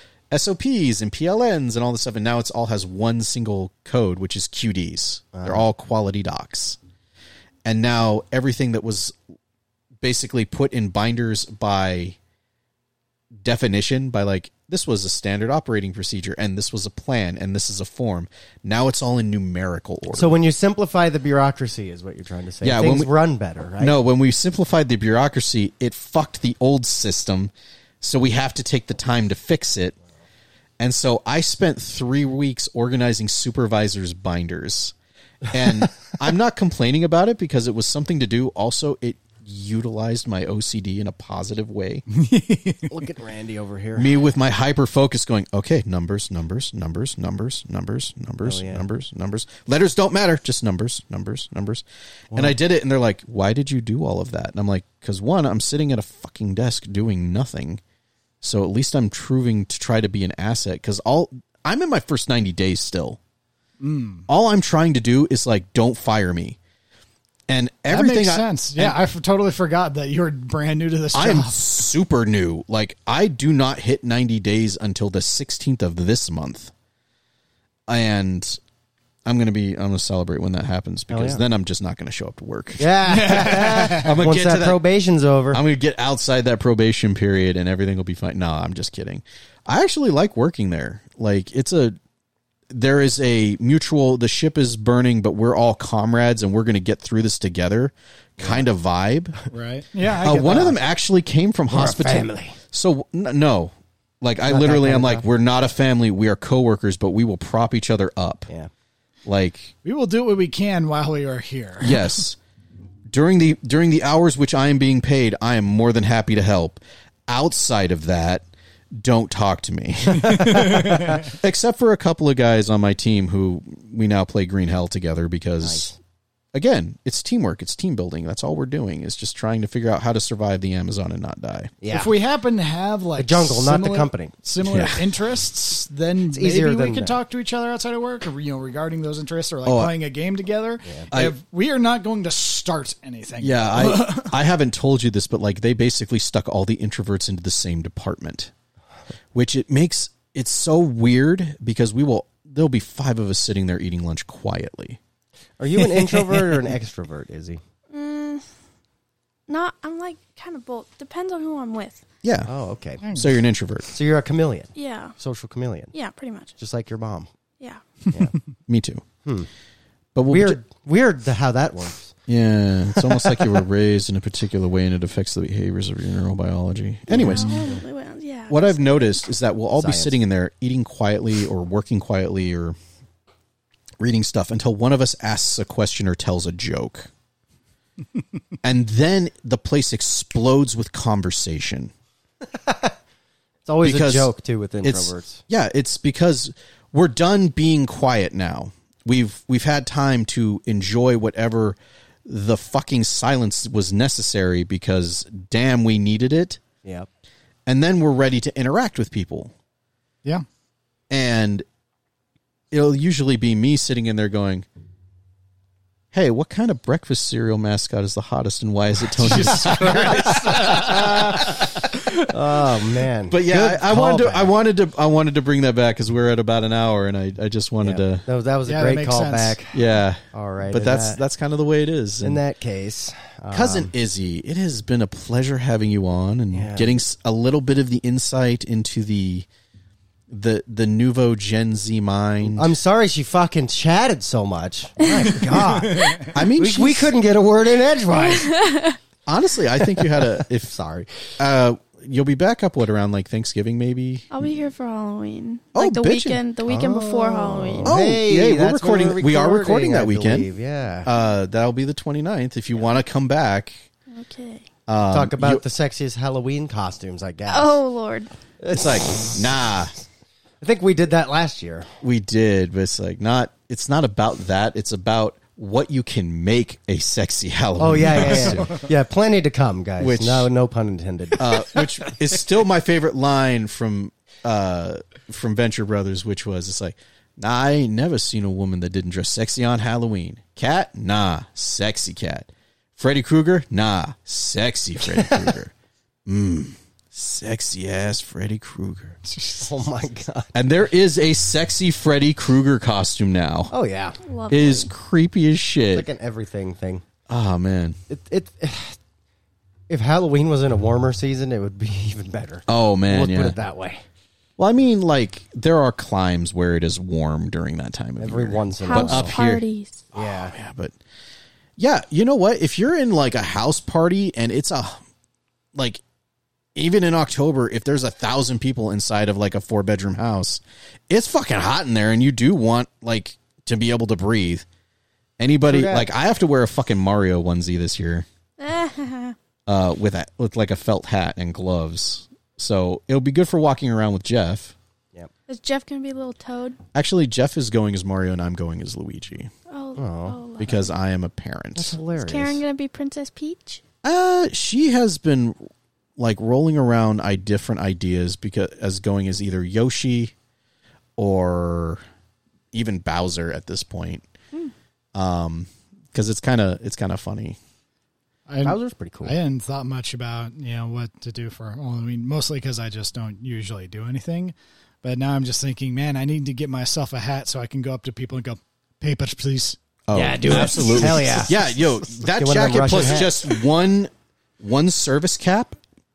SOPs and PLNs and all this stuff, and now it's all has one single code, which is QDs. They're all quality docs, and now everything that was basically put in binders by definition by like this was a standard operating procedure and this was a plan and this is a form now it's all in numerical order So when you simplify the bureaucracy, is what you're trying to say. Yeah, when things we- run better, right? No, when we simplified the bureaucracy, it fucked the old system. So we have to take the time to fix it. And so I spent three weeks organizing supervisors' binders. And I'm not complaining about it because it was something to do. Also, it utilized my OCD in a positive way. Look at Randy over here. Me with my hyper focus going, okay, numbers, numbers, numbers, numbers, numbers, Oh, numbers, numbers, numbers. Letters don't matter, just numbers, numbers, numbers. And I did it, and they're like, why did you do all of that? And I'm like, because one, I'm sitting at a fucking desk doing nothing. So at least I'm proving to try to be an asset because all I'm in my first 90 days still. Mm. All I'm trying to do is like, don't fire me. And everything that makes I- sense. Yeah, I f- totally forgot that you were brand new to this I job. am super new. Like I do not hit 90 days until the 16th of this month. And I'm going to be I'm going to celebrate when that happens because yeah. then I'm just not going to show up to work. Yeah. I'm going to Once get to that that probation's over, I'm going to get outside that probation period and everything will be fine. No, I'm just kidding. I actually like working there. Like it's a there is a mutual the ship is burning but we're all comrades and we're going to get through this together kind of vibe. right? Yeah, I Uh, get one that. of them actually came from hospitality. family. So n- no, Like Not I that literally, kind I'm of like, stuff. we're not a family. We are coworkers, but we will prop each other up. Yeah. Like We will do what we can while we are here. yes, during the during the hours which I am being paid, I am more than happy to help. Outside of that, don't talk to me. Except for a couple of guys on my team who we now play Green Hell together because. Again, it's teamwork. It's team building. That's all we're doing is just trying to figure out how to survive the Amazon and not die. Yeah. If we happen to have like The jungle, not the company. similar Yeah. interests, then easier maybe we than can that. talk to each other outside of work, or you know, regarding those interests, or like Oh, I- playing a game together. I- if we are not going to start anything, Yeah, I I haven't told you this, but like they basically stuck all the introverts into the same department, which it makes it's so weird because we will there'll be five of us sitting there eating lunch quietly. Are you an introvert or an extrovert, Izzy? Not, I'm like kind of both. Depends on who I'm with. Yeah. Oh, okay. So you're an introvert. So you're a chameleon, Yeah, social chameleon, yeah, pretty much. just like your mom. Yeah, Me too. But we'll Weird, weird the, how that works. Yeah, it's almost like you were raised in a particular way and it affects the behaviors of your neurobiology. Anyways, Probably will, yeah. Mm. what I've noticed is that we'll all Science. be sitting in there eating quietly or working quietly or reading stuff until one of us asks a question or tells a joke. and then the place explodes with conversation. It's always Because a joke too with It's- introverts. yeah, it's because we're done being quiet now. We've we've had time to enjoy whatever the fucking silence was necessary because damn we needed it. Yeah. And then we're ready to interact with people. yeah. and it'll usually be me sitting in there going, "Hey, what kind of breakfast cereal mascot is the hottest, and why is it Tony's?" Oh man. but yeah, Good I, I wanted to, callback. I wanted to, I wanted to bring that back because we're at about an hour, and I, I just Yeah. wanted to, No, that was a Yeah, that great makes callback. sense. yeah. All right. But in that's that, that's kind of the way it is. in And that case. um, cousin Izzy, it has been a pleasure having you on and Yeah. getting s- a little bit of the insight into the the the nouveau Gen Z mind. I'm sorry she fucking chatted so much. My God, I mean, we, we she's- couldn't get a word in edgewise. honestly. I think you had a if sorry. Uh, you'll be back up what around like Thanksgiving, maybe. I'll be here for Halloween, Oh, like the bitchin'. weekend, the weekend before Halloween. Oh, yay, we're that's when recording- we are recording that I weekend. believe, Yeah. Uh, that'll be the 29th. If you want to come back, Okay. um, Talk about you- the sexiest Halloween costumes, I guess. Oh Lord, It's like nah, I think we did that last year. we did, but it's like not. It's not about that. It's about what you can make a sexy Halloween. Oh yeah, yeah, costume. yeah, yeah. yeah plenty to come, guys. Which- no, no pun intended. Uh, which is still my favorite line from uh from Venture Brothers, which was it's like. Nah, I ain't never seen a woman that didn't dress sexy on Halloween. Cat? Nah, sexy cat. Freddy Krueger? Nah, sexy Freddy Krueger. Mmm, sexy ass Freddy Krueger. oh my god. And there is a sexy Freddy Krueger costume now. Oh yeah, love It is creepy as like shit. an everything thing. Oh man. It, it, if Halloween was in a warmer season, it would be even better. Oh man. Let's yeah. put it that way. Well, I mean, like there are climes where it is warm during that time of Every year. once in a house while. up here- parties. Yeah. Yeah, but yeah, you know what? If you're in like a house party and it's a like even in October, if there's a thousand people inside of like a four bedroom house, it's fucking hot in there, and you do want like to be able to breathe. Anybody True that. like I have to wear a fucking Mario onesie this year. uh, with a with like a felt hat and gloves. So it'll be good for walking around with Jeff. Is Jeff gonna be a little toad? Actually, Jeff is going as Mario and I'm going as Luigi Oh, oh, love. because I am a That's parent. hilarious. Is Karen gonna be Princess Peach? Uh, she has been like rolling around I different ideas because as going as either Yoshi or even Bowser at this point. Um, because it's kind of it's kind of funny. I, Bowser's pretty cool. I hadn't thought much about you know what to do for Halloween, mostly because I just don't usually do anything. But now I'm just thinking, man, I need to get myself a hat so I can go up to people and go, papers, please. Oh, yeah, do absolutely. Hell yeah. Yeah, yo, that Get one of them jacket Russian plus hats. just one one service cap,